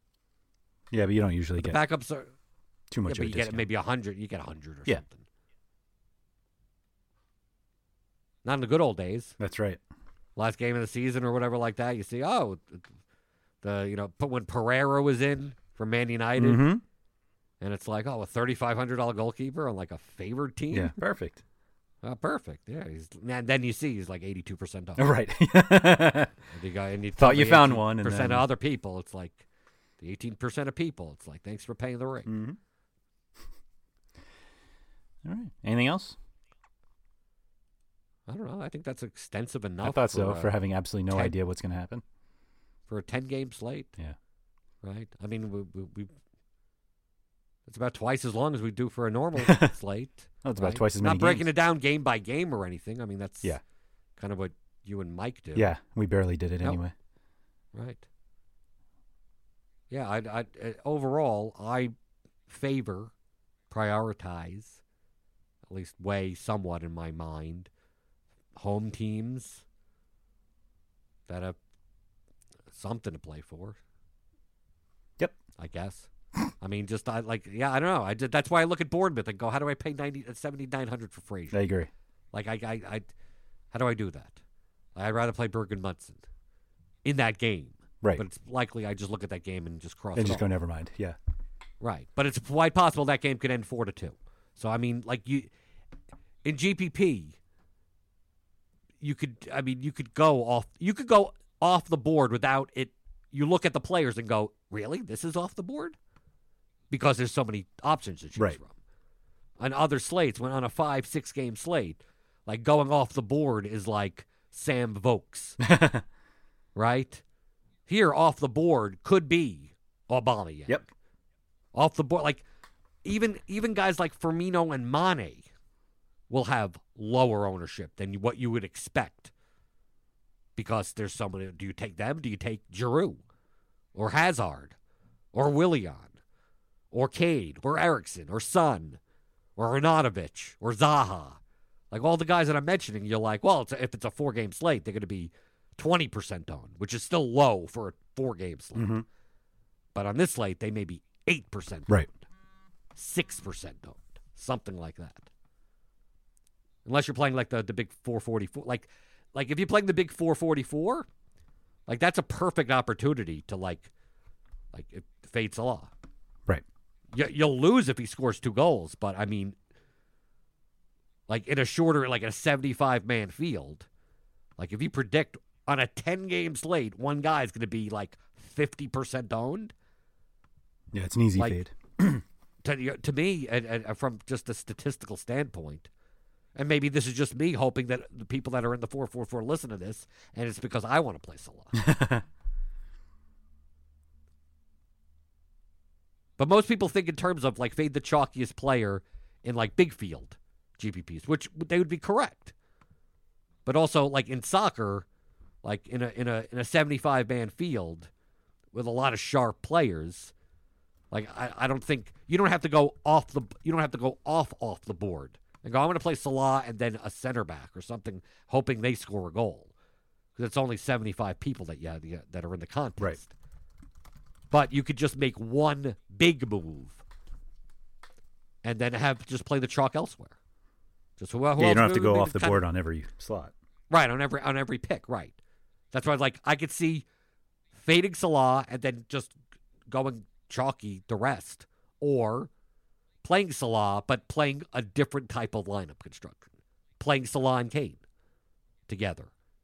Yeah, but you don't usually But the get backups are too yeah, but much of a you discount. get maybe a hundred. You get a hundred or Yeah. something. Not in the good old days That's right. last game of the season or whatever like that. You see, oh, the you know, but when Pereira was in for Man United, Mhm. and it's like, oh, a thirty five hundred dollar goalkeeper on like a favored team. Yeah, perfect. Oh, perfect. Yeah, he's, and then you see he's like eighty two percent off. All right. Mm-hmm. And you, go, and you Thought you the found one, and 18% then- of other people. It's like the eighteen percent of people. It's like thanks for paying the rate. Mhm. All right. Anything else? I don't know. I think that's extensive enough. I thought so. a- For having absolutely no ten- idea what's going to happen. for a ten game slate. Yeah. right? I mean, we, we, we it's about twice as long as we do for a normal slate. That's about right? twice as Not many breaking games. it down game by game or anything. I mean, that's Yeah. kind of what you and Mike do. Yeah, we barely did it Nope. anyway. right. Yeah, I, I uh, overall I favor, prioritize, at least weigh somewhat in my mind, home teams that have something to play for. Yep. I guess. I mean, just I like, yeah, I don't know. I did, that's why I look at Bournemouth and go, how do I pay ninety seventy nine hundred for Frazier? I agree. Like, I, I, I, how do I do that? I'd rather play Bergen Munson in that game, Right. But it's likely I just look at that game and just cross. And it just off. go, never mind. Yeah. Right, but it's quite possible that game could end four to two. So I mean, like you in GPP, you could I mean you could go off you could go off the board without it. You look at the players and go, really, this is off the board because there's so many options to choose Right. from. On other slates, when on a five six game slate, like going off the board is like Sam Vokes, right? Here off the board could be Obama Yep. off the board. Like even even guys like Firmino and Mane will have lower ownership than you- what you would expect because there's somebody. Do you take them? Do you take Giroud or Hazard or Willian or Cade or Erickson or Son or Ronatovic or Zaha? Like all the guys that I'm mentioning, you're like, well, it's a, if it's a four game slate, they're going to be 20% owned, which is still low for a four game slate. hmm But on this slate, they may be 8% Right. six percent owned, something like that. Unless you're playing like the the big four forty four, like like if you're playing the big four forty four, like that's a perfect opportunity to like like it fades law. Right. You, you'll lose if he scores two goals, but I mean, like in a shorter, like a seventy-five man field, like if you predict on a ten-game slate, one guy's going to be like fifty percent owned. Yeah, it's an easy Like- fade. to, to me, and, and from just a statistical standpoint, and maybe this is just me hoping that the people that are in the 444 listen to this, and it's because I want to play Salah. but most people think in terms of like fade the chalkiest player in like big field GPPs, which they would be correct. But also, like in soccer, like in a in a in a seventy five man field with a lot of sharp players, like I, I don't think you don't have to go off the you don't have to go off off the board and go. I'm going to play Salah and then a center back or something, hoping they score a goal because it's only seventy five people that you, have- you that are in the contest. But you could just make one big move and then have just play the chalk elsewhere. Just who, who yeah, else you don't have to maybe- go maybe off the kind of- board on every slot. Right, on every on every pick, right. That's why I was like I could see fading Salah and then just going chalky the rest. Or playing Salah but playing a different type of lineup construction. Playing Salah and Kane together.